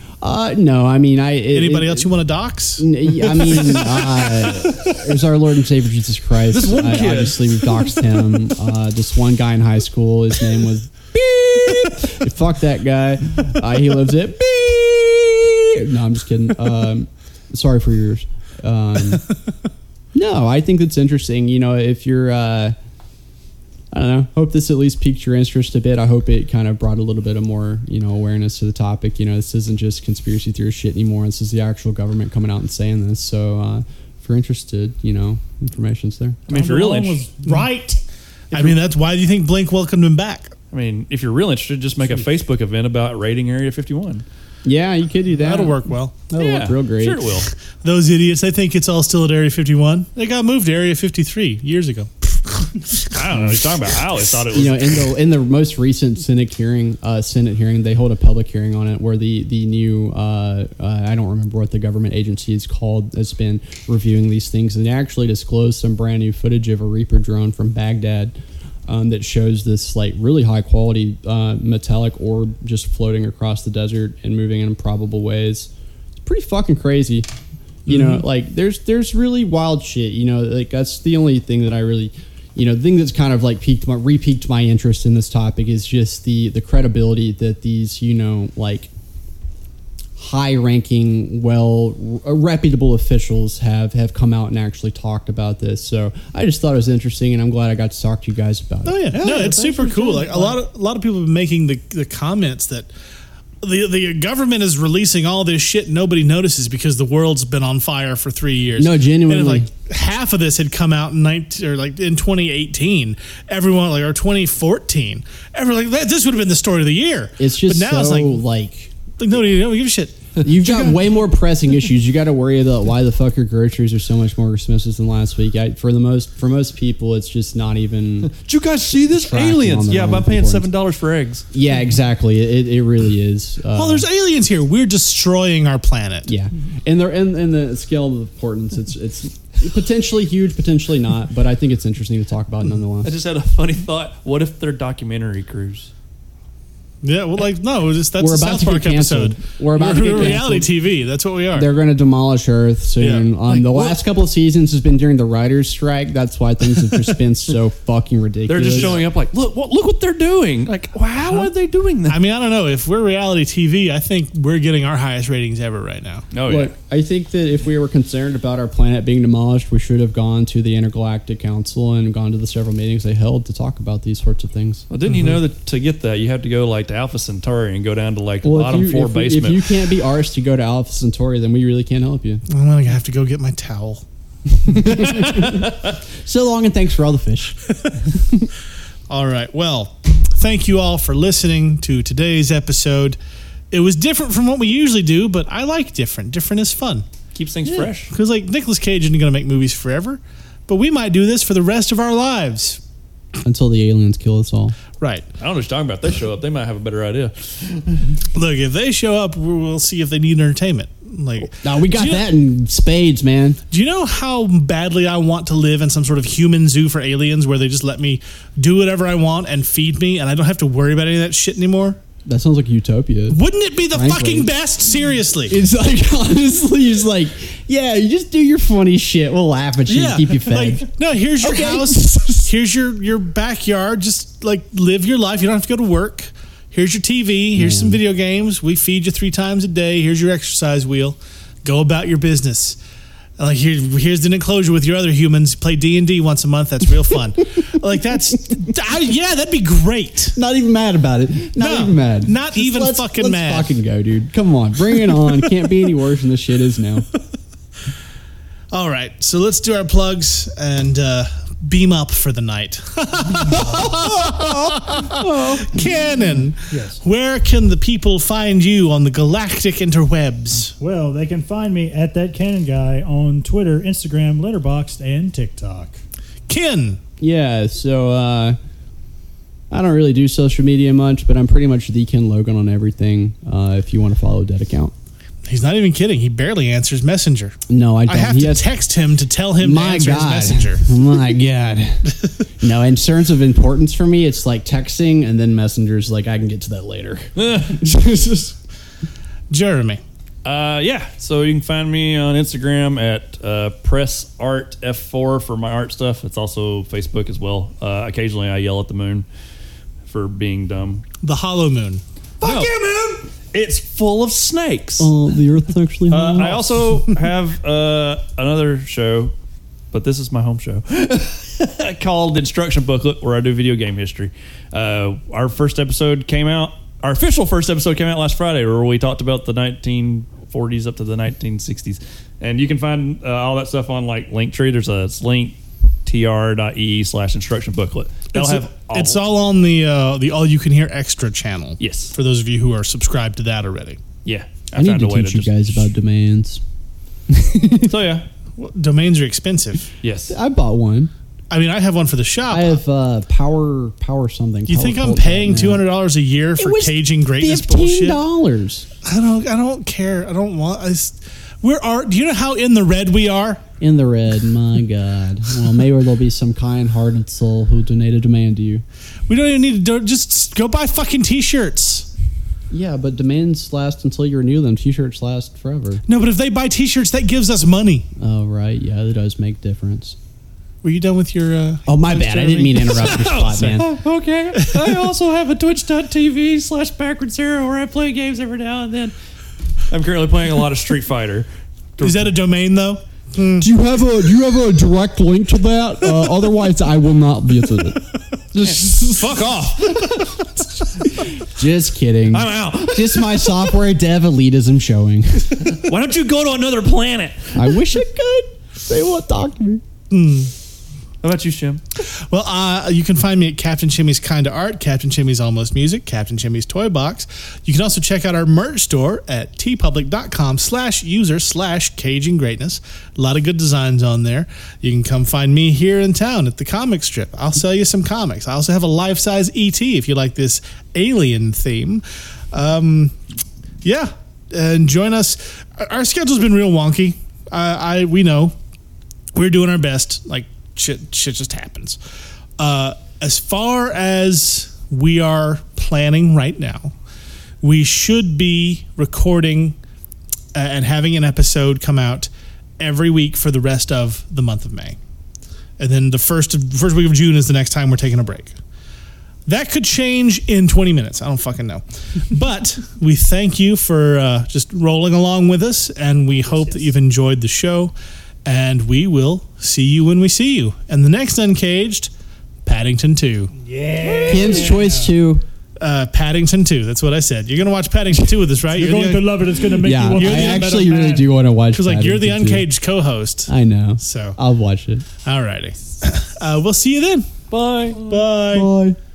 uh, no, I mean, I it- Anybody it- else you want to dox? N- I mean, uh, there's our Lord and Savior Jesus Christ. This one I, kid. Obviously, we've doxed him. Uh, this one guy in high school, his name was Beep. Fuck that guy. Uh, he lives at Beep. No, I'm just kidding. Um, sorry for yours. Um, no, I think that's interesting. You know, if you're. Uh, I don't know. Hope this at least piqued your interest a bit. I hope it kind of brought a little bit of more, you know, awareness to the topic. You know, this isn't just conspiracy theory shit anymore. This is the actual government coming out and saying this. So, uh, if you're interested, you know, information's there. I mean, if you're really, Malone interested, was right. I mean, that's why do you think Blink welcomed him back? I mean, if you're real interested, just make a Facebook event about raiding Area 51. Yeah, you could do that. That'll work well. That'll yeah, work Oh, real great. Sure, it will. Those idiots, they think it's all still at Area 51. They got moved to Area 53 years ago. I don't know what you're talking about. I always thought it was. you know, in the in the most recent Senate hearing, uh, Senate hearing, they hold a public hearing on it where the the new uh, uh, I don't remember what the government agency is called that's been reviewing these things, and they actually disclosed some brand new footage of a Reaper drone from Baghdad. Um, that shows this like really high quality uh, metallic orb just floating across the desert and moving in improbable ways. It's pretty fucking crazy. You know, Mm-hmm. like there's there's really wild shit. You know, like that's the only thing that I really, you know, the thing that's kind of like piqued my re-piqued my interest in this topic is just the the credibility that these you know like high ranking, well r- reputable officials have have come out and actually talked about this. So I just thought it was interesting, and I'm glad I got to talk to you guys about Oh it. yeah, no, it's super cool. Like a lot of a lot of people have been making the, the comments that the the government is releasing all this shit nobody notices because the world's been on fire for three years. No, And if, genuinely. like half of this had come out in 19, or like in 2018. Everyone like or 2014. Everyone like that, this would have been the story of the year. It's just but now so it's like, like like nobody don't give a shit. You've got way more pressing issues. You got to worry about why the fuck your groceries are so much more expensive than last week. I, for the most, for most people, it's just not even. Did you guys see this? Tracking on Aliens. the Yeah, by wrong paying importance. $7 for eggs. Yeah, exactly. It, it really is. Uh, Oh, there's aliens here. We're destroying our planet. yeah, and they're in, in the scale of importance. It's it's potentially huge, potentially not. But I think it's interesting to talk about I nonetheless. just had a funny thought. What if they're documentary crews? Yeah, well, like no, it's, that's We're a about South to get Park canceled. episode. We're about to get reality TV. That's what we are. They're going to demolish Earth soon. Yeah. Um, the Like, last couple of seasons has been during the writers' strike. That's why things have just been so fucking They're ridiculous. just showing up like, look, what, look what they're doing. Like, wow, how are they doing that? I mean, I don't know. If we're reality TV, I think we're getting our highest ratings ever right now. Oh, Look, I think that if we were concerned about our planet being demolished, we should have gone to the Intergalactic Council and gone to the several meetings they held to talk about these sorts of things. Well, didn't you know that to get that you have to go like to Alpha Centauri and go down to like the bottom if, you, floor if, we- if basement? you can't be ours to go to Alpha Centauri, then we really can't help you. I'm gonna have to go get my towel. So long and thanks for all the fish. All right. Well, thank you all for listening to today's episode. It was different from what we usually do, but I like different. Different is fun Keeps things fresh. because, like, Nicolas Cage isn't gonna make movies forever, but we might do this for the rest of our lives. Until the aliens kill us all. Right. I don't know what you're talking about. They show up, they might have a better idea. Look, if they show up, we- we'll see if they need entertainment. Like, No, we got Do you- that in spades, man. Do you know how badly I want to live in some sort of human zoo for aliens where they just let me do whatever I want and feed me and I don't have to worry about any of that shit anymore? That sounds like utopia. Wouldn't it be the Frankly. fucking best? Seriously. It's like honestly, it's like, yeah, you just do your funny shit. We'll laugh at you and keep you fed. Like, no, here's your Okay. house. Here's your your backyard. Just like live your life. You don't have to go to work. Here's your TV. Here's some video games. We feed you three times a day. Here's your exercise wheel. Go about your business. Like here, here's an enclosure with your other humans. Play D and D once a month. That's real fun. like that's, I, yeah, that'd be great. Not even mad about it. Not No, even mad. not even let's- fucking let's mad. Fucking go, dude. Come on, bring it on. Can't be any worse than this shit is now. All right, so let's do our plugs and uh, beam up for the night. Canon, Yes. where can the people find you on the galactic interwebs? Well, they can find me at that cannon guy on Twitter, Instagram, Letterboxd, and TikTok. Kin, Yeah, so uh, I don't really do social media much, but I'm pretty much the Ken Logan on everything. Uh, if you want to follow that account, he's not even kidding. He barely answers Messenger. no, I I don't. have He to has- text him to tell him to my answer God, his Messenger. my God. No, in terms of importance for me, it's like texting and then messengers. Like I can get to that later. Jesus. Jeremy, Uh, yeah, so you can find me on Instagram at uh, Press Art F4 for my art stuff. It's also Facebook as well. Uh, occasionally, I yell at the moon for being dumb. the Hollow Moon. Fuck you, moon! It's full of snakes. Oh, the Earth's actually. Uh, I also have uh, another show, but this is my home show called Instruction Booklet, where I do video game history. Uh, our first episode came out, our official first episode came out last Friday, where we talked about the 1940s up to the 1960s. And you can find uh, all that stuff on like Linktree. There's a it's linktr.ee slash instruction booklet. They'll It's, have all, it's all on the uh, the all you can hear extra channel. Yes. for those of you who are subscribed to that already. Yeah. I need to teach you guys about demands. So, yeah. Well, domains are expensive. Yes. I bought one. I mean, I have one for the shop. I have uh, power, power something. you Power think I'm cult right paying now. two hundred dollars a year It for was caging greatness Fifteen bullshit? dollars I don't. I don't care. I don't want. I, s- we're are. Do you know how in the red we are? in the red. My God. Well, maybe there'll be some kind-hearted soul who donated demand to you. We don't even need to do, just go buy fucking t-shirts. Yeah, but demands last until you renew them. T-shirts last forever. No, but if they buy t-shirts, that gives us money. Oh right, yeah, that does make difference. Were you done with your? Uh, Oh my bad, I didn't mean to interrupt your spot, man. Oh, Okay. I also have a twitch.tv slash backwards hero where I play games every now and then. I'm currently playing a lot of Street Fighter. is that a domain though? Do you have a do you have a direct link to that? Uh, otherwise, I will not visit it. Just, Fuck off. just kidding. I'm out. Just my software dev elitism showing. Why don't you go to another planet? I wish I could. They won't talk to me. How about you, Shim? Well, uh, you can find me at Captain Chimmy's Kinda Art, Captain Chimmy's Almost Music, Captain Chimmy's Toy Box. You can also check out our merch store at tpublic.com slash user slash caging greatness. A lot of good designs on there. You can come find me here in town at the comic strip. I'll sell you some comics. I also have a life-size ET if you like this alien theme. Um, yeah, and join us. Our- Our schedule's been real wonky. I, I we know we're doing our best. Like shit, shit just happens. Uh, as far as we are planning right now, we should be recording uh, and having an episode come out every week for the rest of the month of May, and then the first first week of June is the next time we're taking a break. That could change in 20 minutes. I don't fucking know. But we thank you for uh, just rolling along with us, and we hope that you've enjoyed the show. And we will see you when we see you. And the next Uncaged, Paddington 2. Ken's choice too. Uh, Paddington 2, that's what I said. You're going to watch Paddington 2 with us, right? You're, the going to un- love it. It's going to make Yeah, you want to I be a better actually really man. do want to watch. 'cause, like, you're the Paddington Uh, too. Uncaged co host. I know. So. I'll watch it. Alrighty. Uh, we'll see you then. Bye. Bye. Bye.